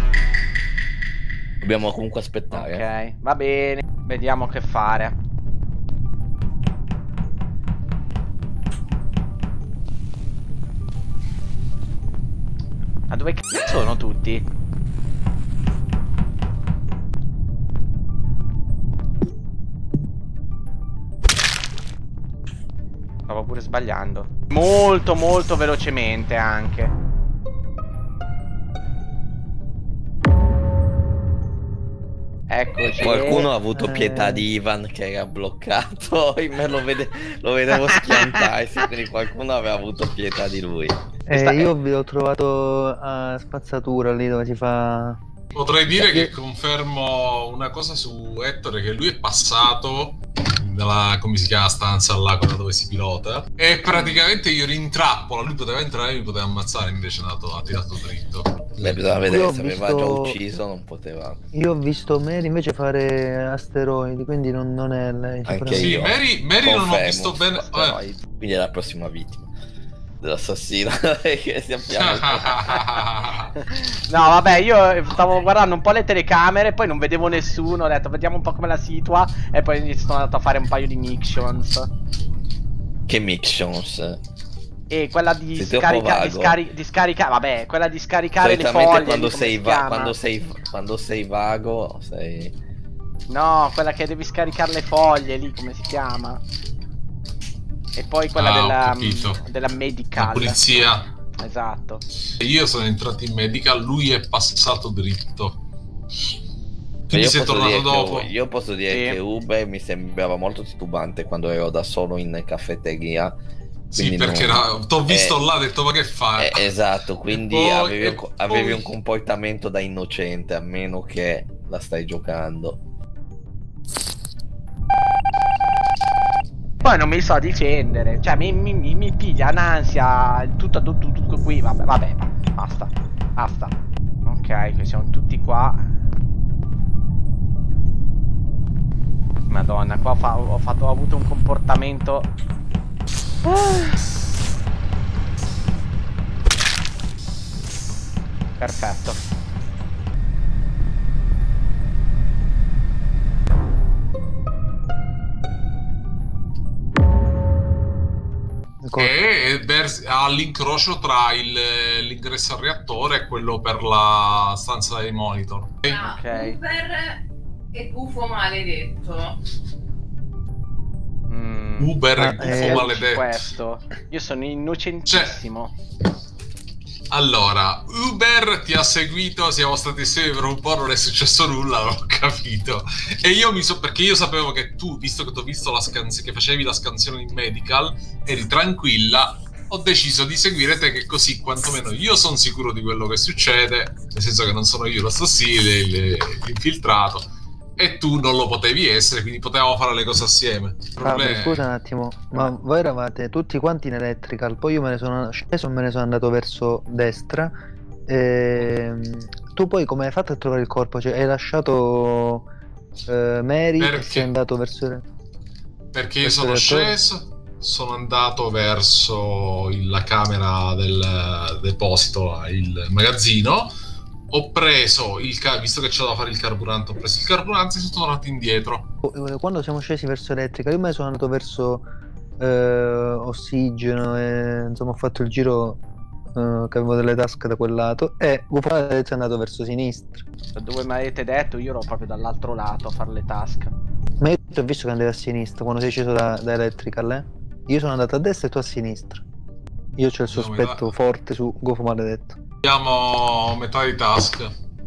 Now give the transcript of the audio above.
Dobbiamo comunque aspettare. Ok, va bene. Vediamo che fare. Ma dove cazzo sono tutti? Stavo pure sbagliando. Molto molto velocemente anche. Eccoci. Qualcuno ha avuto pietà di Ivan che era bloccato. Me lo, vede, lo vedevo schiantarsi, quindi qualcuno aveva avuto pietà di lui. Eh, io vi ho trovato a spazzatura lì dove si fa. Potrei dire che confermo una cosa su Ettore: che lui è passato nella come si chiama stanza là quella dove si pilota e praticamente io rintrappola lui poteva entrare e mi poteva ammazzare invece è andato ha tirato dritto Beh, bisogna vedere se visto... aveva già ucciso non poteva io ho visto Mary invece fare asteroidi quindi non, non è lei Anche sì io. Mary, Mary non ho visto bene eh. quindi è la prossima vittima dell'assassino che sappiamo no vabbè io stavo guardando un po' le telecamere poi non vedevo nessuno ho detto vediamo un po' come la situa e poi sono andato a fare un paio di mictions che mictions? E quella di, scarica, di, scari di scaricare vabbè quella di scaricare le foglie quando sei, quando sei quando sei vago sei no quella che devi scaricare le foglie lì come si chiama e poi quella ah, della, della medical. La polizia. Esatto. Io sono entrato in medical, lui è passato dritto. Quindi sei tornato dopo. Che, io posso dire sì. che Uber mi sembrava molto titubante quando ero da solo in caffetteria. Sì, perché non... t'ho visto eh, là, ho detto ma che fai? Eh, esatto, quindi poi, avevi, avevi poi... un comportamento da innocente, a meno che la stai giocando. Poi non mi so difendere. Cioè, mi, mi, mi piglia un'ansia. Tutto, tutto, tutto qui. Vabbè, vabbè, basta. Basta. Ok, che siamo tutti qua. Madonna, qua ho, fatto, ho avuto un comportamento. Perfetto. Che ha l'incrocio tra l'ingresso al reattore e quello per la stanza dei monitor. Ah, ok. Uber e gufo maledetto. Mm. Uber e gufo eh, maledetto. Questo. Io sono innocentissimo. Cioè, allora, Uber ti ha seguito, siamo stati insieme per un po', non è successo nulla, non ho capito. E io mi so, perché io sapevo che tu, visto che ti ho visto la scansione, che facevi la scansione in medical, eri tranquilla, ho deciso di seguire te che così quantomeno io sono sicuro di quello che succede, nel senso che non sono io l'assassino, l'infiltrato e tu non lo potevi essere, quindi potevamo fare le cose assieme. Vabbè, scusa un attimo, ma voi eravate tutti quanti in electrical, poi io me ne sono sceso e me ne sono andato verso destra. E... Ehm, tu poi come hai fatto a trovare il corpo? Cioè hai lasciato uh, Mary Perché? e sei andato verso... Perché io sono sceso, sono andato verso la camera del deposito, il magazzino ho preso il ca- visto che c'era da fare il carburante, ho preso il carburante e sono tornato indietro. Eh, quando siamo scesi verso elettrica, io me ne sono andato verso eh, ossigeno e insomma ho fatto il giro eh, che avevo delle tasche da quel lato e Gufale è andato verso sinistra. Dove mi avete detto io ero proprio dall'altro lato a fare le tasche. Ma io ti ho visto che andavi a sinistra quando sei sceso da, da electrical, eh? Io sono andato a destra e tu a sinistra. Io c'ho il sospetto forte su Gofo maledetto. Abbiamo metà di task.